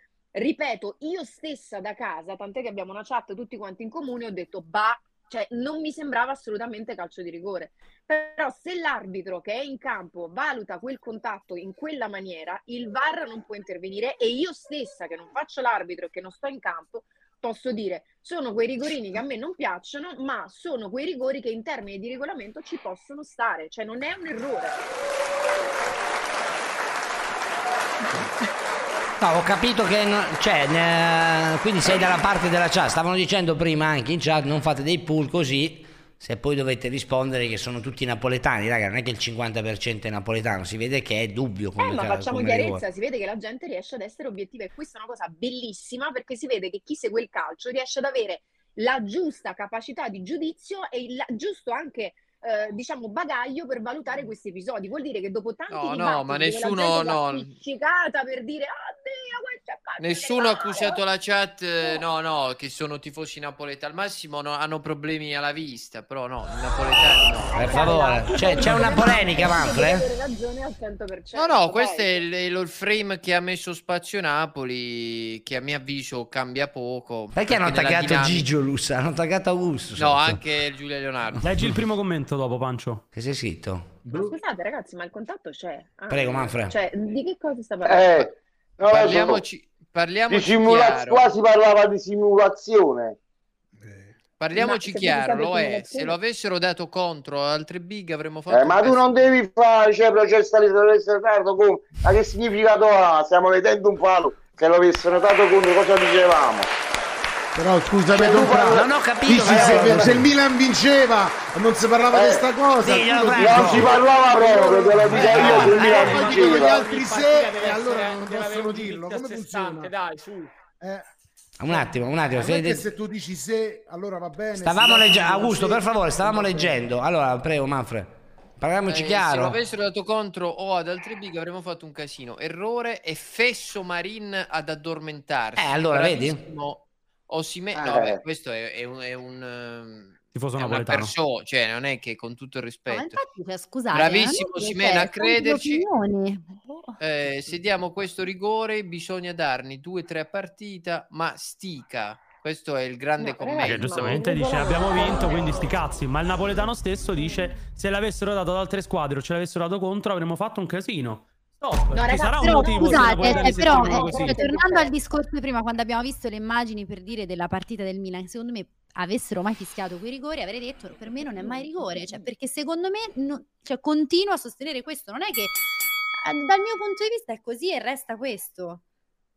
ripeto, io stessa da casa, tant'è che abbiamo una chat tutti quanti in comune, ho detto bah, cioè non mi sembrava assolutamente calcio di rigore. Però se l'arbitro che è in campo valuta quel contatto in quella maniera, il VAR non può intervenire e io stessa che non faccio l'arbitro e che non sto in campo posso dire sono quei rigorini che a me non piacciono, ma sono quei rigori che in termini di regolamento ci possono stare, cioè non è un errore. No, ho capito che. non- cioè, ne- quindi sei dalla parte della chat. Stavano dicendo prima anche in chat: non fate dei pool così. Se poi dovete rispondere che sono tutti napoletani, raga, non è che il 50% è napoletano, si vede che è dubbio come Eh, ma ca- facciamo come chiarezza, rigore. si vede che la gente riesce ad essere obiettiva e questa è una cosa bellissima perché si vede che chi segue il calcio riesce ad avere la giusta capacità di giudizio e il giusto anche eh, diciamo bagaglio per valutare Mm. questi episodi. Vuol dire che dopo tanti No, no, ma dibattiti dove la nessuno- gente si è no. appiccicata per dire "Oddio, questo è calcio di Nessuno ha mano". accusato la chat, eh, no, no, che sono tifosi napoletani. Al massimo no- hanno problemi alla vista, però no, i napoletani no. Per favore, c'è, c'è una polemica, Manfred. eh? Deve avere ragione al 100%. No, no, dai. questo è il, il- il frame che ha messo Spazio Napoli, che a mio avviso cambia poco. Perché hanno nella attaccato dinamica- Gigio Lussa? Hanno attaccato Augusto? No, sotto. anche Giulia Leonardo. Leggi il primo commento dopo, Pancio. Che sei scritto? Ma Scusate ragazzi, ma il contatto c'è. Ah, Prego, Manfred. Cioè, di che cosa sta parlando? Eh, no, Parliamoci, di parliamoci simula- chiaro. qua si parlava di simulazione. Parliamoci Ma se chiaro, pensate lo che è. non Se lo avessero dato contro altre big avremmo fatto... Eh, ma un tu non devi fare cioè, processa di terrorista ritardo come? Ma che significato ha? Stiamo vedendo un palo che lo avessero dato contro cosa dicevamo? Però scusami, Don Franco, Cioè, Non ho capito, eh, dici, però, se, però. se il Milan vinceva non si parlava di sta cosa. sì, eh, tu lo Franco. dici. Non si parlava proprio, te lo dico io, se il Milan Eh, poi dicono gli vinceva. altri partita se deve e allora essere- non deve avere possono un dirlo. Come funziona? Dai, su. Eh, Un attimo, un attimo. ma Eh, perché se- se tu dici se, allora va bene. Stavamo se- leggendo, Augusto, se- per favore, stavamo va bene. leggendo. Allora, prego, Manfred, parliamoci Eh, Se lo chiaro. avessero dato contro o ad altri big avremmo fatto un casino. Errore e fesso Marin ad addormentarsi. Eh, allora, vedi? Osime... Eh. No, vabbè, questo è, è un... È un ehm, Tifoso è una napoletano. perso- cioè non è che con tutto il No, ma rispetto. infatti, cioè, scusate, Bravissimo ma non Osimhen c'è a crederci. tante opinioni. Boh. Eh, se diamo questo rigore bisogna darne due o tre a partita, ma stica. Questo è il grande commento. Perché giustamente dice abbiamo vinto, quindi sti cazzi. Ma il napoletano stesso dice se l'avessero dato ad altre squadre o ce l'avessero dato contro avremmo fatto un casino. Stop. No, Ci ragazzi, sarà un però, motivo se i scusate, napoletani eh, si però, sentono eh, così. Cioè, tornando al discorso di prima, quando abbiamo visto le immagini per dire della partita del Milan, che secondo me avessero mai fischiato quei rigori, avrei detto per me non è mai rigore, cioè, perché secondo me no- cioè, continuo a sostenere questo, non è che eh, dal mio punto di vista è così e resta questo.